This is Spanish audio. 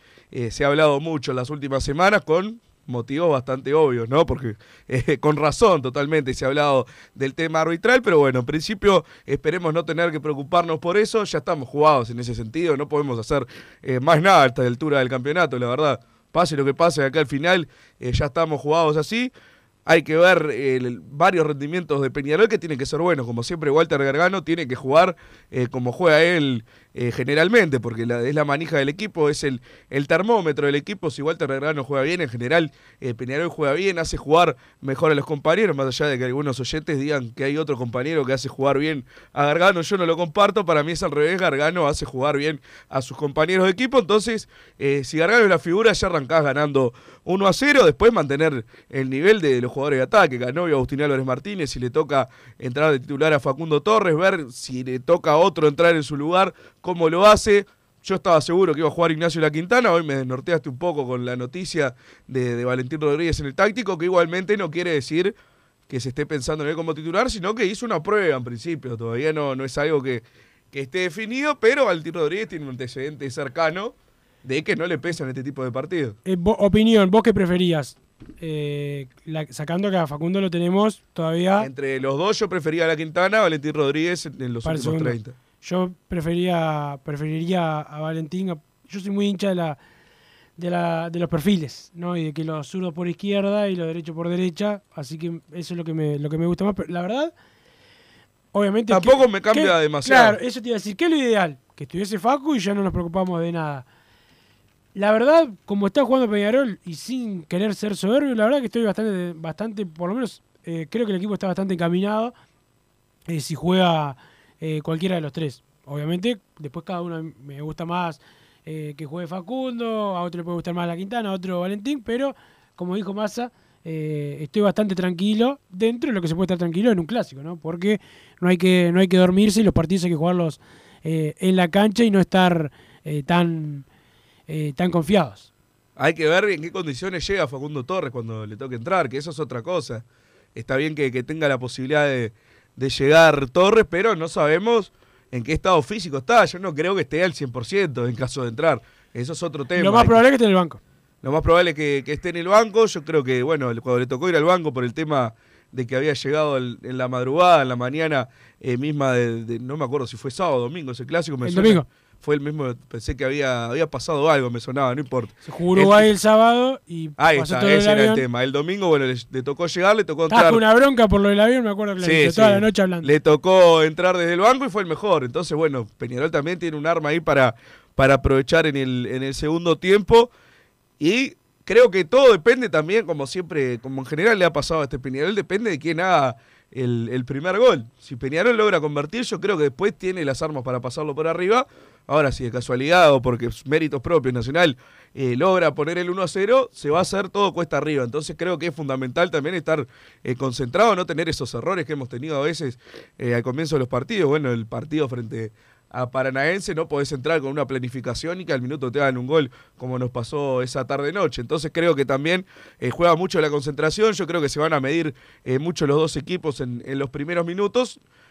eh, se ha hablado mucho en las últimas semanas con motivos bastante obvios, ¿no? Porque eh, con razón totalmente se ha hablado del tema arbitral, pero bueno, en principio esperemos no tener que preocuparnos por eso, ya estamos jugados en ese sentido, no podemos hacer eh, más nada a esta altura del campeonato, la verdad. Pase lo que pase acá al final, eh, ya estamos jugados así. Hay que ver eh, varios rendimientos de Peñarol que tienen que ser buenos. Como siempre, Walter Gargano tiene que jugar eh, como juega él eh, generalmente, porque es la manija del equipo, es el, el termómetro del equipo. Si Walter Gargano juega bien, en general eh, Peñarol juega bien, hace jugar mejor a los compañeros, más allá de que algunos oyentes digan que hay otro compañero que hace jugar bien a Gargano. Yo no lo comparto, para mí es al revés, Gargano hace jugar bien a sus compañeros de equipo. Entonces, eh, si Gargano es la figura, ya arrancás ganando 1 a 0, después mantener el nivel de los jugadores de ataque, Canovio, Agustín Álvarez Martínez, si le toca entrar de titular a Facundo Torres, ver si le toca a otro entrar en su lugar, cómo lo hace. Yo estaba seguro que iba a jugar Ignacio La Quintana, hoy me desnorteaste un poco con la noticia de, de Valentín Rodríguez en el táctico, que igualmente no quiere decir que se esté pensando en él como titular, sino que hizo una prueba en principio, todavía no, no es algo que, que esté definido, pero Valentín Rodríguez tiene un antecedente cercano de que no le pesan este tipo de partidos. Eh, vo- opinión, ¿vos qué preferías? Eh, la- sacando que a Facundo lo tenemos todavía Entre los dos yo prefería a La Quintana, Valentín Rodríguez en los para últimos segundo. 30. Yo prefería, preferiría a Valentín. a- yo soy muy hincha de la, de la de los perfiles, ¿no? Y de que los zurdos por izquierda y los derechos por derecha. Así que eso es lo que me, lo que me gusta más. Pero la verdad, obviamente. Tampoco que- me cambia que- demasiado. Claro, eso te iba a decir. ¿Qué es lo ideal? Que estuviese Facu y ya no nos preocupamos de nada. La verdad, como está jugando Peñarol y sin querer ser soberbio, la verdad que estoy bastante, bastante por lo menos eh, creo que el equipo está bastante encaminado eh, si juega eh, cualquiera de los tres. Obviamente, después cada uno me gusta más eh, que juegue Facundo, a otro le puede gustar más la Quintana, a otro Valentín, pero como dijo Massa, eh, estoy bastante tranquilo dentro de lo que se puede estar tranquilo en un clásico, ¿no? Porque no hay que, no hay que dormirse y los partidos hay que jugarlos en la cancha y no estar tan, tan confiados. Hay que ver en qué condiciones llega Facundo Torres cuando le toque entrar, que eso es otra cosa. Está bien que, que tenga la posibilidad de, de llegar Torres, pero no sabemos en qué estado físico está. Yo no creo que esté al 100% en caso de entrar. Eso es otro tema. Lo más probable es que esté en el banco. Lo más probable es que, que esté en el banco. Yo creo que, bueno, cuando le tocó ir al banco por el tema de que había llegado el- en la madrugada, en la mañana eh, misma de, de- no me acuerdo si fue sábado o domingo, ese clásico me El suena- domingo. Fue el mismo, pensé que había, había pasado algo, me sonaba, no importa. Se jugó Uruguay el sábado y Ahí pasó está, todo el ese era el tema. El domingo, bueno, le, le tocó llegar, le tocó entrar. una bronca por lo del avión, me acuerdo que Sí, dije sí. toda la noche hablando. Le tocó entrar desde el banco y fue el mejor. Entonces, bueno, Peñarol también tiene un arma ahí para, para aprovechar en el, en el segundo tiempo. Y creo que todo depende también, como siempre, como en general le ha pasado a este Peñarol, depende de quién haga el, el primer gol. Si Peñarol logra convertir, yo creo que después tiene las armas para pasarlo por arriba. Ahora, si de casualidad o porque méritos propios Nacional eh, logra poner el 1 a 0, se va a hacer todo cuesta arriba. Entonces creo que es fundamental también estar eh, concentrado, no tener esos errores que hemos tenido a veces eh, al comienzo de los partidos. Bueno, el partido frente a Paranaense no podés entrar con una planificación y que al minuto te hagan un gol como nos pasó esa tarde-noche. Entonces creo que también eh, juega mucho la concentración. Yo creo que se van a medir eh, mucho los dos equipos en, los primeros minutos.